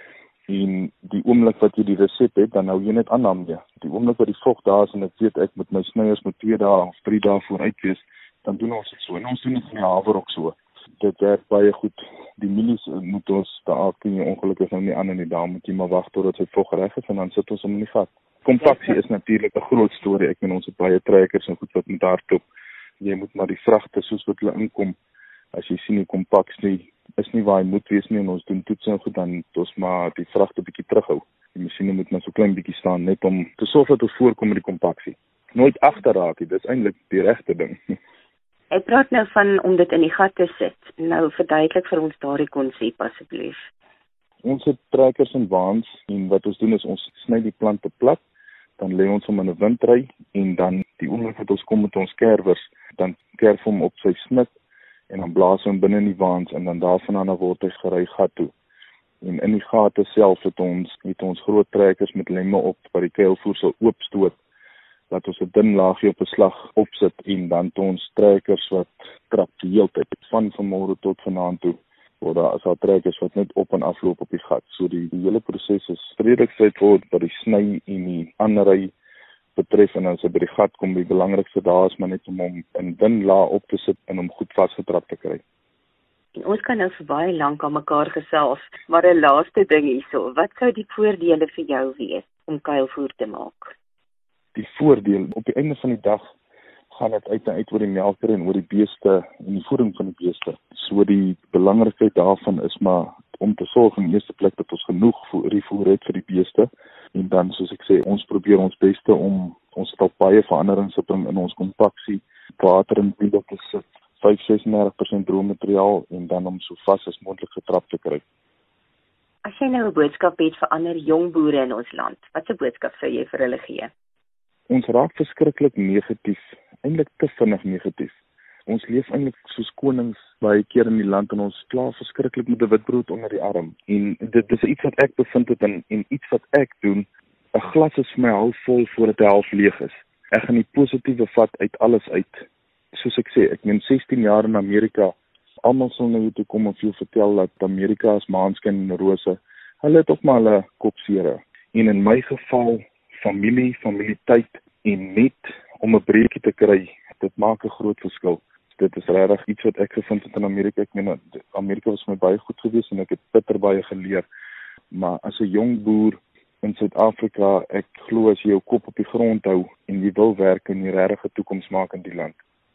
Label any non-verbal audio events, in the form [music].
en die oomblik wat jy die resep het, dan hou jy net aan daarmee. Die oomblik wat die vog daar is en ek weet ek met my snyers met 2 dae of 3 dae vooruit wees, dan doen ons dit so. En ons doen dit in die haver ook so. Dit werk baie goed. Die mielies moet ons daar kan jy ongelukkig nou nie aan in die dae moet jy maar wag totdat hy vog reg is en dan sit ons hom in die vat. Kompaksie is natuurlik 'n groot storie. Ek meen ons het baie trekkers en goed wat met hardloop. Jy moet maar die vragte soos wat hulle inkom as jy sien hoe kompaks nie is nie waar hy moet wees nie en ons doen toets en goed dan ons maar die vragte bietjie terughou. Die masjiene moet maar so klein bietjie staan net om te sorg dat ons voorkom met die kompaksie. Nooit agterraak nie, dis eintlik die regte ding. [laughs] Ek praat nou van om dit in die gat te sit. Nou verduidelik vir ons daardie konsep asseblief. Ons het trekkers en waans en wat ons doen is ons sny die plante plat, dan lê ons hom in 'n windry en dan die oomblik wat ons kom met ons kerwers, dan kerf hom op sy snit en dan blaas hom binne in die waans en dan daarvan af word hy gery gat toe. En in die gate self het ons het ons groot trekkers met lemme op wat die keilvoer sal oopstoot dat ons 'n dun laagie op 'n slag opsit en dan het ons trekkers wat trap die hele tyd van vanmôre tot vanaand toe waar daar is al trekkers wat net op en afloop op die gat. So die, die hele proses is vredelik straightforward by die sny en die andery betref en as hy by die gat kom, die belangrikste daar is maar net om hom in dun laag op te sit en hom goed vasgetrap te kry. En ons kan nou vir baie lank aan mekaar gesels, maar 'n laaste ding hierso, wat sou die voordele vir jou wees om kuilvoer te maak? Die voordeel op die einde van die dag gaan dit uit en uit oor die melker en oor die beeste en die voeding van die beeste. So die belangrikheid daarvan is maar om te sorg in eerste plek dat ons genoeg voer, het vir die beeste en dan soos ek sê ons probeer ons beste om ons het al baie veranderings gebring in ons kompaksie water in binne te sit 5-36% droë materiaal en dan om so vas as moontlik getrap te kry. As jy nou 'n boodskap het vir ander jong boere in ons land, watse boodskap sou jy vir hulle gee? Ons raak verskriklik negatief, eintlik te vinnig negatief. Ons leef eintlik soos konings baie keer in die land en ons kla verskriklik met 'n witbrood onder die arm. En dit dis iets wat ek bevind het en en iets wat ek doen. 'n Glas is vir my half vol voordat hy half leeg is. Ek gaan die positiewe vat uit alles uit. Soos ek sê, ek meen 16 jaar in Amerika. Almal sal nou toe kom en veel vertel dat Amerika is maanskyn en rose. Hulle het ook maar hulle kopsere. En in my geval, familie, familieteit en net om 'n breekie te kry, dit maak 'n groot verskil dit is regtig iets wat ek gevind het in Amerika. Ek meen Amerika was my baie goed gewees en ek het bitter baie geleer. Maar as 'n jong boer in Suid-Afrika, ek glo as jy jou kop op die grond hou en jy wil werk en 'n regte toekoms maak in die land.